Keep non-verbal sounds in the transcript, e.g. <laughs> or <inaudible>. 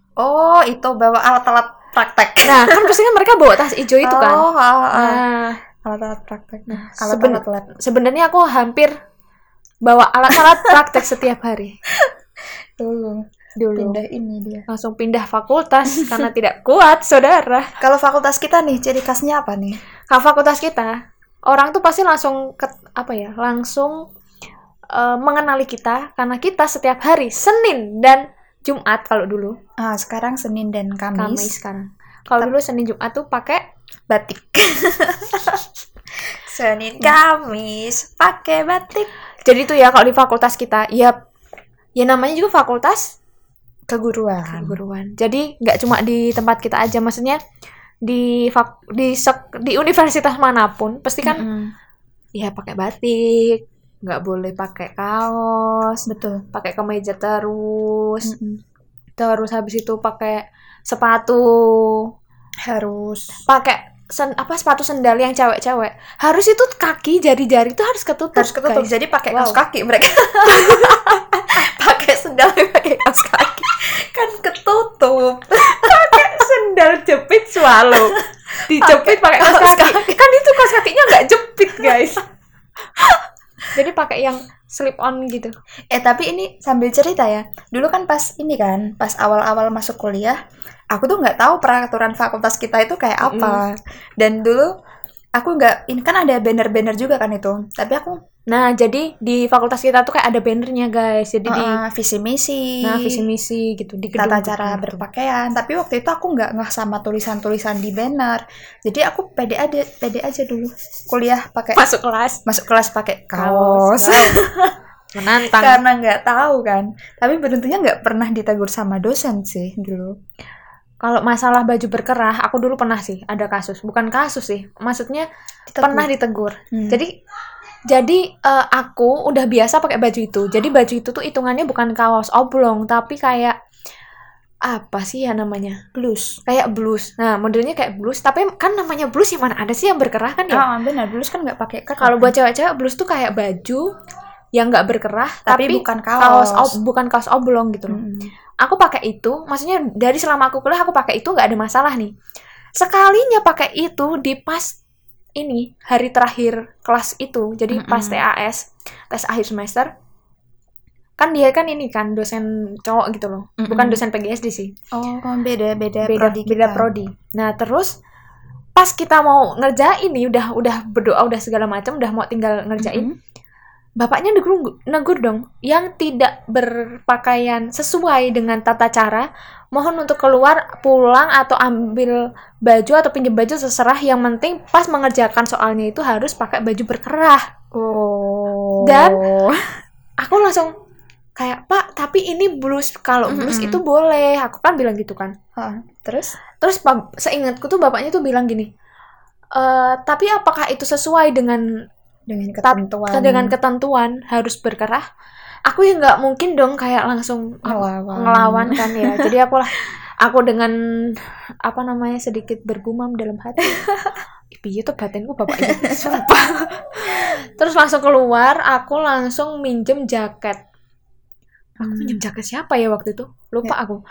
Oh, itu bawa alat-alat praktek. Nah kan pasti kan mereka bawa tas hijau itu kan. Oh, ah, ah, ah. Nah, alat-alat praktek. Nah, seben- alat-alat lab. sebenarnya aku hampir bawa alat-alat praktek setiap <laughs> hari Dulu dulu. pindah ini dia. langsung pindah <laughs> fakultas karena tidak kuat saudara Kalau fakultas kita nih, ciri khasnya apa nih? kalau fakultas kita orang tuh pasti langsung ke, apa ya langsung eh, mengenali kita karena kita setiap hari Senin dan Jumat kalau dulu Ah, sekarang Senin dan Kamis Kamis. sekarang Kalau dulu Senin Jumat tuh pakai batik. <laughs> Senin Kamis pakai batik. jadi tuh ya kalau di fakultas kita ya ya namanya juga fakultas Keguruan. keguruan. Jadi nggak cuma di tempat kita aja maksudnya di fak- di sek- di universitas manapun pasti kan Mm-mm. ya pakai batik, nggak boleh pakai kaos, betul. Hmm. pakai kemeja terus, Mm-mm. terus habis itu pakai sepatu, Harus pakai sen- apa sepatu sendal yang cewek-cewek. Harus itu kaki jari-jari itu harus ketutup. harus ketutup. guys. Jadi pakai Wow. kaos kaki mereka. <laughs> pakai sendal pakai kaos kaki. Kan ketutup. <laughs> sendal jepit <laughs> swallow dijepit pakai kaos kaos kaki. kan itu kaos kakinya nggak jepit <laughs> guys jadi pakai yang slip on gitu Eh tapi ini sambil cerita ya, dulu kan pas ini kan, pas awal-awal masuk kuliah, aku tuh nggak tahu peraturan fakultas kita itu kayak apa. Dan dulu aku nggak, ini kan ada banner-banner juga kan itu. Tapi aku nah jadi di fakultas kita tuh kayak ada bannernya guys jadi di eh, visi misi, nah visi misi gitu di gedung tata cara gitu. berpakaian. Tapi waktu itu aku nggak ngeh sama tulisan-tulisan di banner. Jadi aku pede aja, pede aja dulu kuliah pakai masuk kelas masuk kelas pakai <laughs> kaos. gitu. menantang Karena nggak tahu kan. Tapi beruntuknya nggak pernah ditegur sama dosen sih dulu. kalau masalah baju berkerah aku dulu pernah sih ada kasus bukan kasus sih maksudnya Ditegur. pernah ditegur Hmm. Jadi jadi eh, aku udah biasa pakai baju itu. Jadi baju itu tuh hitungannya bukan kaos oblong tapi kayak apa sih ya namanya? Blues. Kayak blus. Nah, modelnya kayak blus, tapi kan namanya blus yang mana ada sih yang berkerah kan ya? Ah, benar. Blues kan nggak pakai kerah. Kalau buat cewek-cewek blus tuh kayak baju yang nggak berkerah tapi, tapi, bukan kaos. Hmm. kaos, ob- bukan kaos oblong gitu loh. Mm-mm. Aku pakai itu, maksudnya dari selama aku kuliah aku pakai itu nggak ada masalah nih. Sekalinya pakai itu di pas ini hari terakhir kelas itu, jadi pas Mm-mm. TAS tes akhir semester, kan dia kan ini kan dosen cowok gitu loh, bukan Mm-mm. dosen PGSD sih, Oh, beda beda, beda prodi beda kita. prodi. Nah terus pas kita mau ngerjain nih udah udah berdoa udah segala macam udah mau tinggal ngerjain Mm-mm. bapaknya negur, negur dong yang tidak berpakaian sesuai dengan tata cara mohon untuk keluar pulang atau ambil baju atau pinjam baju seserah yang penting pas mengerjakan soalnya itu harus pakai baju berkerah Oh. Dan- aku langsung kayak pak tapi ini blus kalau blus Mm-mm. itu boleh aku kan bilang gitu kan Ah, terus terus pa- seingatku tuh bapaknya tuh bilang gini "Eh, tapi apakah itu sesuai dengan dengan ketentuan. dengan ketentuan harus berkerah aku ya nggak mungkin dong kayak langsung Ngelawan. ngelawan kan ya jadi aku lah aku dengan apa namanya sedikit bergumam dalam hati piye tuh batinku bapak ini sumpah terus langsung keluar aku langsung minjem jaket aku Hmm. minjem jaket siapa ya waktu itu lupa aku